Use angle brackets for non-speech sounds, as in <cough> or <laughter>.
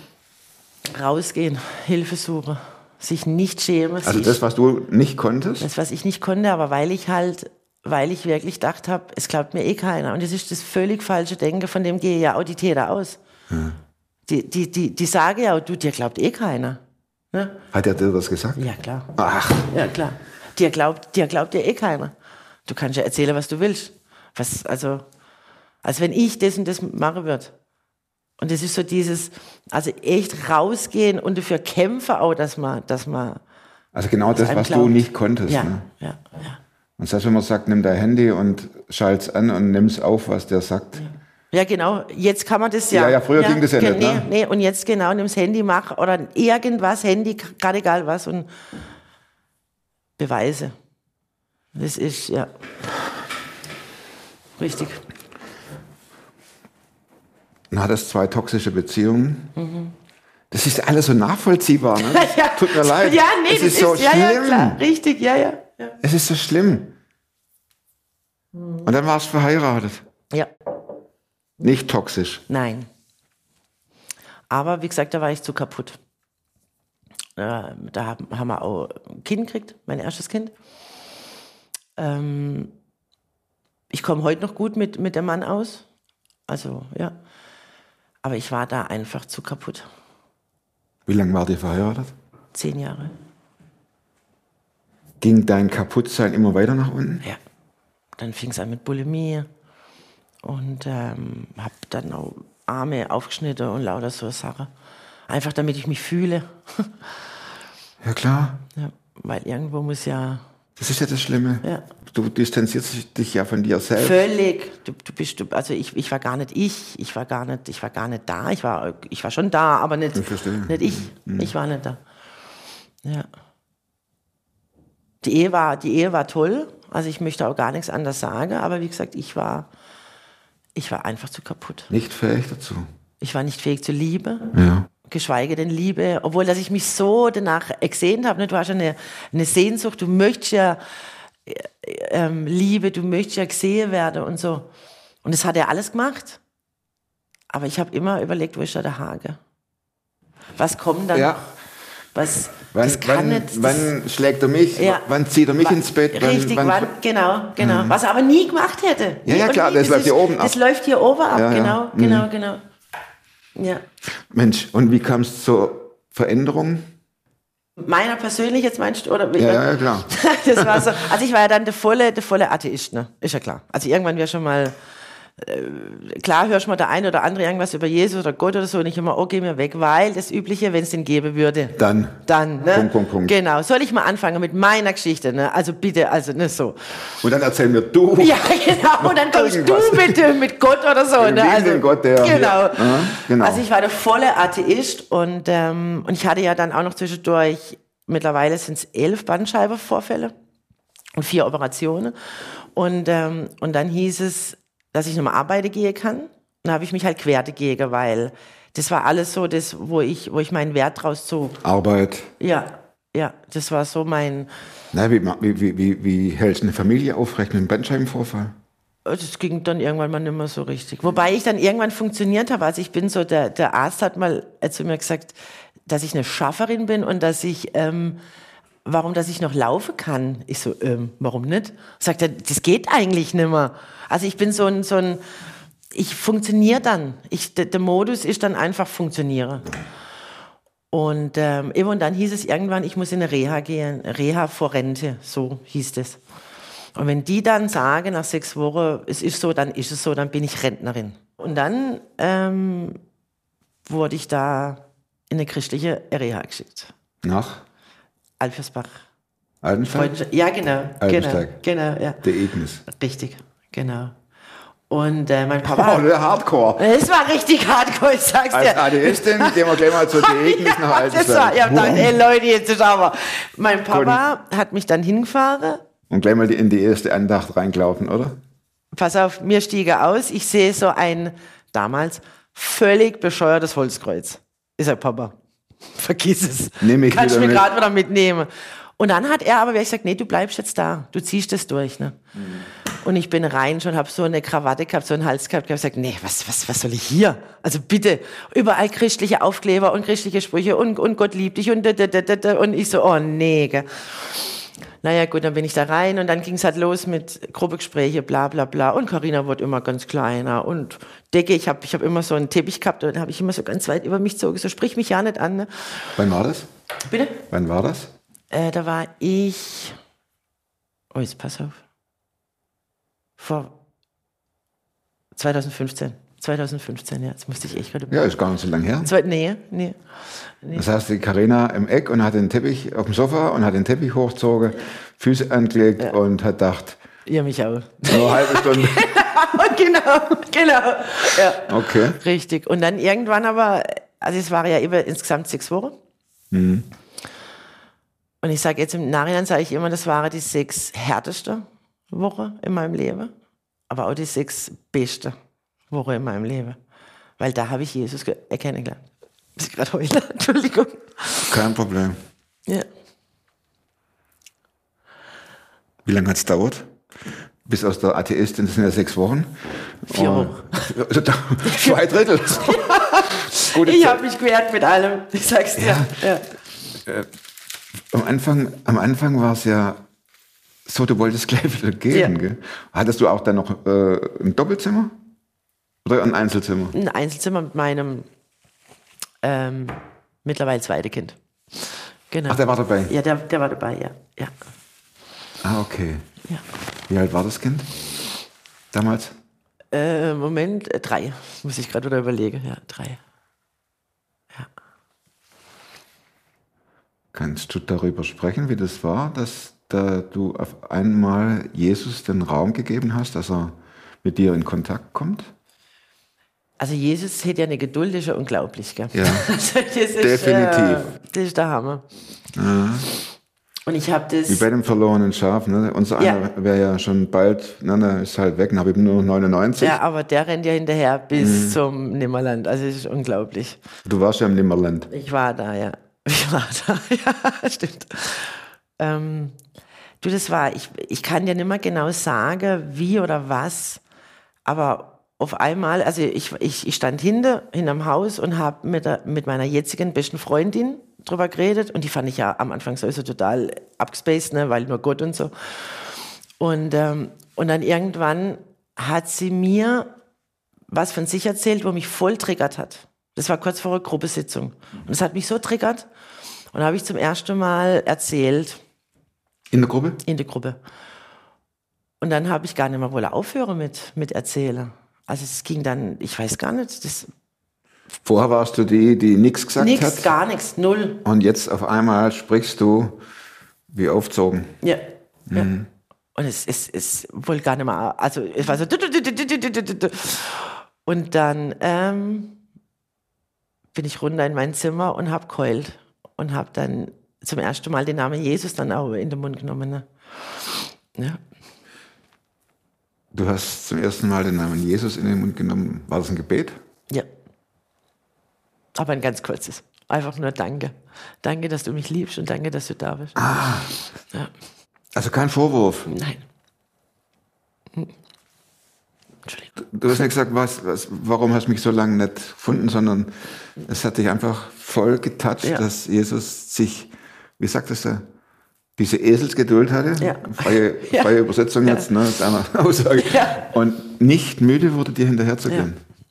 Rausgehen, Hilfe suchen, sich nicht schämen. Also sich, das, was du nicht konntest, das, was ich nicht konnte, aber weil ich halt, weil ich wirklich gedacht habe, es glaubt mir eh keiner. Und das ist das völlig falsche Denken, von dem gehe ja auch die Täter aus. Hm. Die, die, die, die sagen ja, auch, du, dir glaubt eh keiner. Ne? Hat er dir das gesagt? Ja, klar. Ach, Ja, klar. Dir glaubt, dir glaubt ja eh keiner. Du kannst ja erzählen, was du willst. Was, also, als wenn ich das und das machen würde. Und das ist so dieses, also echt rausgehen und dafür kämpfen auch, dass man, dass man also genau das, einem was du glaubt. nicht konntest. ja, Ne? ja, ja. Und das heißt, wenn man sagt, nimm dein Handy und schalt's an und nimm's auf, was der sagt. Ja, genau. Jetzt kann man das ja. Ja, ja, früher ging das ja ge- nicht, ne? Nee, nee, und jetzt genau, nimm das Handy, mach oder irgendwas, Handy, k- gerade egal was und Beweise. Das ist, ja. Richtig. Dann hat es zwei toxische Beziehungen. Das ist alles so nachvollziehbar. Ne? Das Tut mir leid. Mhm. <laughs> Ja, nee, es das ist, so ja, schlimm. ja, klar. Richtig, ja, ja. Ja. Es ist so schlimm. Mhm. Und dann warst du verheiratet. ja. Nicht toxisch. Nein. Aber wie gesagt, da war ich zu kaputt. Äh, Da haben haben wir auch ein Kind gekriegt, mein erstes Kind. Ähm, ich komme heute noch gut mit, mit dem Mann aus. Also, ja. Aber ich war da einfach zu kaputt. Wie lange wart ihr verheiratet? Zehn Jahre. Ging dein Kaputtsein immer weiter nach unten? Ja. Dann fing es an mit Bulimie und ähm, habe dann auch Arme aufgeschnitten und lauter so Sachen. Einfach damit ich mich fühle. Ja, klar. Ja, weil irgendwo muss ja Das ist ja das Schlimme. Ja. Du distanzierst dich ja von dir selbst. Völlig. Du, du bist, du, also ich, ich war gar nicht ich. Ich war gar nicht, ich war gar nicht da. Ich war, ich war schon da, aber nicht Ich verstehe. Mhm. Nicht ich. Ich war nicht da. Ja. Die Ehe war, die Ehe war toll. Also ich möchte auch gar nichts anderes sagen. Aber wie gesagt, ich war, ich war einfach zu kaputt. Nicht fähig dazu. Ich war nicht fähig zur Liebe Ja. geschweige denn Liebe, obwohl dass ich mich so danach gesehnt habe. Ne? Du hast ja eine, eine Sehnsucht, du möchtest ja äh, ähm, Liebe, du möchtest ja gesehen werden und so. Und das hat er alles gemacht. Aber ich habe immer überlegt, wo ist da der Hage? Was kommt dann? Ja. Was? Wann, das kann wann, nicht. Das, wann schlägt er mich? Ja. Wann zieht er mich ins Bett? Wann, Richtig, wann, Mhm. wann, genau, genau. Was er aber nie gemacht hätte. Ja, ja, Und klar, das das läuft hier ist- oben ab. Das läuft hier oben ab, Ja, Mhm. ja. genau, genau, genau. Ja. Mensch, und wie kam es zur Veränderung? Meiner persönlich jetzt meinst du? Oder Ja, ja, ja, klar. <laughs> das war so. Also ich war ja dann der volle, der volle Atheist, ne? Ist ja klar. Also irgendwann wäre schon mal äh, klar hörst mal der eine oder andere irgendwas über Jesus oder Gott oder so und ich immer, oh, geh mir weg, weil das Übliche, wenn es den geben würde. Dann. Dann, ne? Punkt, Punkt, Punkt. Genau. Soll ich mal anfangen mit meiner Geschichte, ne? Also bitte, also ne, so. <laughs> Und dann erzähl mir du. Ja, genau. Und dann kommst du Irgendwas. bitte mit Gott oder so. Gegen Ne? den oh Gott, der- genau. Ja, aha, genau. Also ich war der volle Atheist und, ähm, und ich hatte ja dann auch noch zwischendurch, mittlerweile sind es elf Bandscheibenvorfälle und vier Operationen. Und, ähm, und dann hieß es, dass ich nochmal arbeiten gehen kann. Und da habe ich mich halt quer dagegen, weil das war alles so das, wo ich, wo ich meinen Wert draus zog. Arbeit. Ja, ja, das war so mein, Na, wie, ma- wie, wie, wie, wie hältst du eine Familie aufrecht mit einem Bandscheibenvorfall? Äh, Das ging dann irgendwann mal nicht mehr so richtig. Wobei ich dann irgendwann funktioniert habe. Also ich bin so, der, der Arzt hat mal äh, zu mir gesagt, dass ich eine Schafferin bin und dass ich, ähm, warum, dass ich noch laufen kann. Ich so, ähm, warum nicht? Sagt er, das geht eigentlich nicht mehr. Also ich bin so ein, so ein ich funktioniere dann. Ich, der, der Modus ist dann einfach funktioniere. Und ähm, eben und dann hieß es irgendwann, ich muss in eine Reha gehen. Reha vor Rente, so hieß das. Und wenn die dann sagen, nach sechs Wochen, es ist so, dann ist es so, dann bin ich Rentnerin. Und dann ähm, wurde ich da in eine christliche Reha geschickt. Nach Alfersbach. Altenstein? Freundschaft- Ja, genau. Genau, Alberstein. genau, ja. Der Egnis. Richtig, genau. Und äh, mein <laughs> Oh, Papa. der Hardcore. Es war richtig hardcore, ich sag's dir. Als Atheistin gehen wir gleich mal <laughs> zur E Ja, Gegend nach das war, ich hab gedacht, Altenstein. ey Leute, jetzt ist aber. Mein Papa hat mich dann hingefahren. Und gleich mal die- in die erste Andacht reingelaufen, oder? Pass auf, mir stieg er aus. Ich sehe so ein damals völlig bescheuertes Holzkreuz. Ist er Papa? <laughs> Vergiss es. Nehm ich Kannst du wieder mir mit. gerade wieder mitnehmen. Und dann hat er aber wirklich gesagt, nee, du bleibst jetzt da. Du ziehst das durch. Ne? Mhm. Und ich bin rein schon, habe so eine Krawatte gehabt, so einen Hals gehabt, habe gesagt, nee, was, was, was soll ich hier? Also bitte, überall christliche Aufkleber und christliche Sprüche und, und Gott liebt dich und da, da, da, da, da. und ich so, oh nee. Gell. Naja, gut, dann bin ich da rein und dann ging es halt los mit Gruppegespräche, bla bla bla. Und Carina wurde immer ganz kleiner und Decke, ich habe ich hab immer so einen Teppich gehabt und habe ich immer so ganz weit über mich gezogen, so sprich mich ja nicht an. Ne? Wann war das? Bitte? Wann war das? Äh, da war ich. Oh, jetzt pass auf. Vor 2015. 2015, ja. Jetzt musste ich echt gerade. Ja, ist gar nicht so lange her. Zwei, nee, nee. Das heißt, die Karina im Eck und hat den Teppich auf dem Sofa und hat den Teppich hochgezogen, Füße angelegt und hat gedacht, Ihr mich auch. nur eine halbe Stunde. <laughs> genau, genau. Ja. Okay. Richtig. Und dann irgendwann aber, also es waren ja immer insgesamt sechs Wochen. Mhm. Und ich sage jetzt im Nachhinein, sage ich immer, das waren die sechs härteste Woche in meinem Leben, aber auch die sechs beste Woche in meinem Leben. Weil da habe ich Jesus ge- äh, kennengelernt. Muss Ich gerade heulen, <laughs> Entschuldigung. Kein Problem. Ja. Wie lange hat es dauert? Bis aus der Atheistin, das sind ja sechs Wochen. Vier Und- <laughs> Wochen. Zwei <laughs> Drittel. Gute Ich Zeit. habe mich gewehrt mit allem, ich sag's dir. Ja. Ja. Am Anfang, am Anfang war es ja so, du wolltest gleich wieder gehen. Ja. Gell? Hattest du auch dann noch äh, ein Doppelzimmer? Oder ein Einzelzimmer? Ein Einzelzimmer mit meinem ähm, mittlerweile zweiten Kind. Genau. Ach, der war dabei. Ja, der, der war dabei, ja. ja. Ah, okay. ja. Wie alt war das Kind? Damals? Äh, Moment, äh, drei. Muss ich gerade wieder überlegen. Ja, drei. Kannst du darüber sprechen, wie das war, dass da du auf einmal Jesus den Raum gegeben hast, dass er mit dir in Kontakt kommt? Also Jesus hat ja eine Geduld, ist ja unglaublich, gell? Ja. <laughs> Also das ist, Äh, Definitiv. Mhm. das ist der Hammer. Und ich habe Wie das... bei dem verlorenen Schaf, ne? Unser Ja. einer wäre ja schon bald, na, na, ist halt weg, dann habe ich nur noch 99. Ja, aber der rennt ja hinterher Mhm. bis zum Nimmerland. Also es ist unglaublich. Du warst ja im Nimmerland. Ich war da, ja. <laughs> Ich war da, ja, stimmt. Ähm, du, das war, ich, ich kann dir nicht mehr genau sagen, wie oder was, aber auf einmal, also ich, ich, ich stand hinter, hinterm Haus und habe mit, der- mit meiner jetzigen besten Freundin drüber geredet und die fand ich ja am Anfang sowieso total abgespaced, ne, weil nur Gott und so. Und, ähm, und dann irgendwann hat sie mir was von sich erzählt, wo mich voll triggert hat. Das war kurz vor einer Gruppensitzung. Und es hat mich so triggert. Und da habe ich zum ersten Mal erzählt In der Gruppe? in der Gruppe. Und dann habe ich gar nicht mehr wollen aufhören mit, mit Erzählen. Also es ging dann, ich weiß gar nicht, das, Vorher warst du die, die nichts gesagt nichts, hat. gar nichts, null. Und jetzt auf einmal sprichst du wie aufzogen. Ja. ja. Und es ist, ist wohl gar nicht mehr, also es war so. du- du- du- du- du- du- du- du- du. Und dann ähm, bin ich runter in mein Zimmer und hab keult und hab dann zum ersten Mal den Namen Jesus dann auch in den Mund genommen. Ne? Ja. Du hast zum ersten Mal den Namen Jesus in den Mund genommen. War das ein Gebet? ja. Aber ein ganz kurzes. Einfach nur Danke. Danke, dass du mich liebst und danke, dass du da bist. Also kein Vorwurf. Nein. Hm. Entschuldigung. Du hast nicht gesagt, was, was, warum hast du mich so lange nicht gefunden, sondern es hat dich einfach voll getatscht, Ja. dass Jesus sich, wie sagtest du, diese Eselsgeduld hatte. Ja. Freie, <laughs> Ja. freie Übersetzung jetzt, ne, ist eine Aussage. Ja. Und nicht müde wurde, dir hinterherzugehen.